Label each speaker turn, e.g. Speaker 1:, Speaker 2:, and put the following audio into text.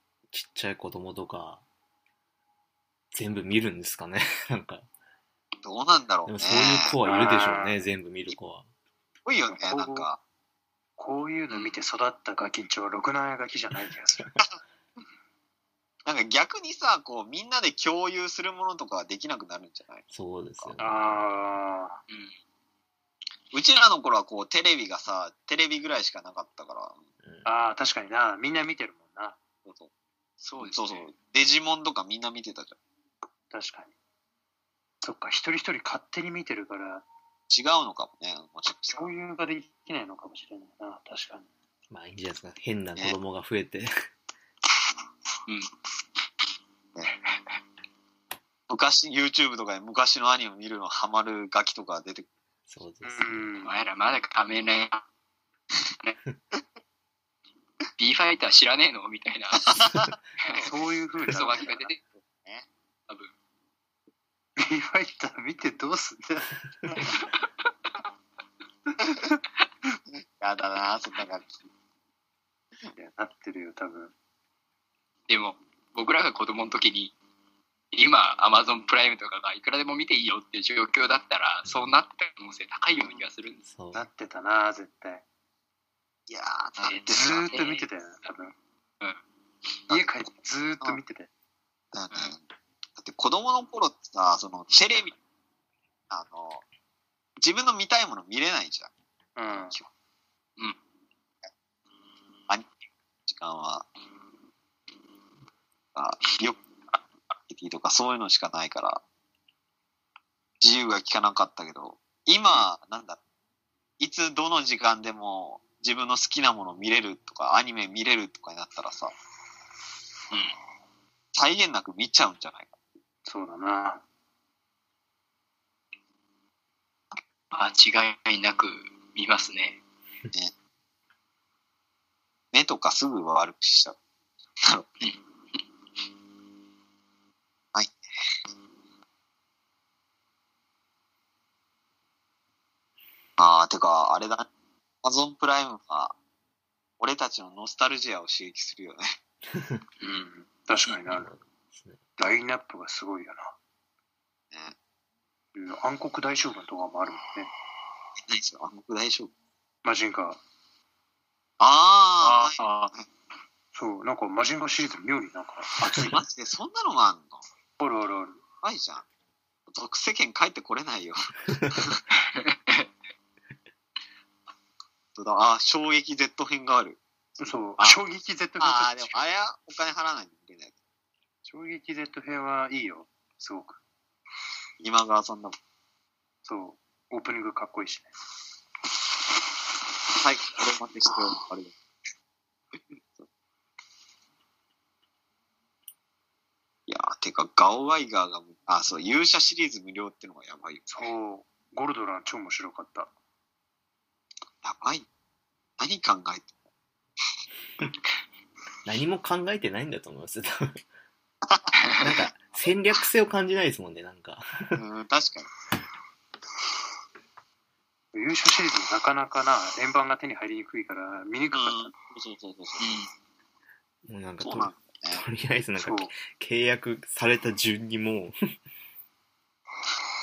Speaker 1: ちっちゃい子供とか全部見るんですかね なんか
Speaker 2: どうなんだろうね。
Speaker 1: でも
Speaker 2: す
Speaker 1: そういう子はいるでしょう
Speaker 3: あ
Speaker 1: ね全部見る子は
Speaker 2: ごいよね、なんか。
Speaker 3: こういうの見て育ったガキんちはろくなガキじゃない気がする。
Speaker 2: なんか逆にさ、こう、みんなで共有するものとかはできなくなるんじゃない
Speaker 1: そうですよね
Speaker 3: あ
Speaker 4: うん
Speaker 2: うちらの頃はこう、テレビがさ、テレビぐらいしかなかったから。
Speaker 1: うん
Speaker 3: ー、あー、確かにな。みんな見てるもんな。
Speaker 2: そうそう。
Speaker 4: そうです
Speaker 2: そう
Speaker 4: ね。
Speaker 2: そう。デジモンとかみんな見てたじ
Speaker 3: 確かに。そっか、一人一人勝手に見てるか
Speaker 2: ゃ
Speaker 3: ら、
Speaker 2: ん。違うのかもね、もしかしたら
Speaker 3: 共有ができないのかもしれないな。確かに。
Speaker 1: まあいいんじゃないですか変な子供が増えて
Speaker 2: 昔、YouTube とかで昔のアニメ見るのハマるガキとか出てくる。
Speaker 1: そうです
Speaker 3: う
Speaker 1: ね
Speaker 3: ん。
Speaker 4: お前らまだ仮面ライダー。B ファイター知らねえのみたいな。
Speaker 3: そういう風に
Speaker 4: ク
Speaker 3: な
Speaker 4: ソ
Speaker 3: る
Speaker 4: ガキが出てくる
Speaker 2: ね。
Speaker 4: 多分。
Speaker 3: リファイター見てどうすんだよ。
Speaker 2: やだな、そんなガキ。
Speaker 3: いやなってるよ、多分。
Speaker 4: でも、僕らが子供の時に、今、アマゾンプライムとかがいくらでも見ていいよっていう状況だったら、そうなってた可能性高いような気がするんです。
Speaker 1: そう
Speaker 3: なってたな、絶対。
Speaker 2: いやー、だって
Speaker 3: ず
Speaker 2: さ
Speaker 3: ー、っと見てたよ、多分。
Speaker 2: うん
Speaker 3: 家帰ってずーっと見てたよ。
Speaker 2: だねだって子供の頃ってさ、そのテレビ、あの、自分の見たいもの見れないじゃん、
Speaker 3: うん。
Speaker 2: 時間は。あよく、アクティビティとかそういうのしかないから、自由が利かなかったけど、今、なんだ、いつどの時間でも自分の好きなもの見れるとか、アニメ見れるとかになったらさ、際限なく見ちゃうんじゃないか。
Speaker 3: そうだな。
Speaker 4: 間違いなく見ますね。
Speaker 2: 目とかすぐ悪くしちゃう。 なるほどね。はい。ああ、てか、あれだね。アマゾンプライムは、俺たちのノスタルジアを刺激するよね。
Speaker 3: うん。確かにな。
Speaker 1: そうですね
Speaker 3: ラインナップがすごいよな。うん。暗黒大将軍とかもあるもんね。
Speaker 2: 何それ暗黒大将軍。
Speaker 3: マジンガー。
Speaker 2: ああ、
Speaker 3: ああ。そう、なんかマジンガーシリーズ妙になんか熱い。
Speaker 2: マジでそんなのがあんの
Speaker 3: あるあるある。
Speaker 2: 怖いじゃん。属世間帰ってこれないよ。 そうだあー、衝撃 Z 編がある。
Speaker 3: そう
Speaker 2: あ、
Speaker 3: 衝撃 Z 編
Speaker 2: ああ、でもあれはお金払わないといけない。
Speaker 3: 衝撃 Z 編はいいよ、すごく。
Speaker 2: 今川さんだもん。
Speaker 3: そう、オープニングかっこいいしね。
Speaker 2: はい、これまでしてあれだいやー、てか、ガオワイガーが、あ、そう、勇者シリーズ無料ってのがやばいよ。
Speaker 3: そう、ゴルドラン超面白かった。
Speaker 2: やばい。何考えて
Speaker 1: 何も考えてないんだと思います。多分なんか、戦略性を感じないですもんね、なんか。
Speaker 2: うん、確かに。
Speaker 3: 優勝シリーズもなかなかな、円盤が手に入りにくいから、見にくかっ
Speaker 2: そうそうそう
Speaker 4: う
Speaker 2: そ
Speaker 4: ん
Speaker 1: もうなんか
Speaker 2: う。
Speaker 1: と、
Speaker 2: そうなんだよね。
Speaker 1: とりあえずな
Speaker 3: た。
Speaker 1: ん
Speaker 3: そ
Speaker 1: か
Speaker 3: う。
Speaker 1: 契約された順にもう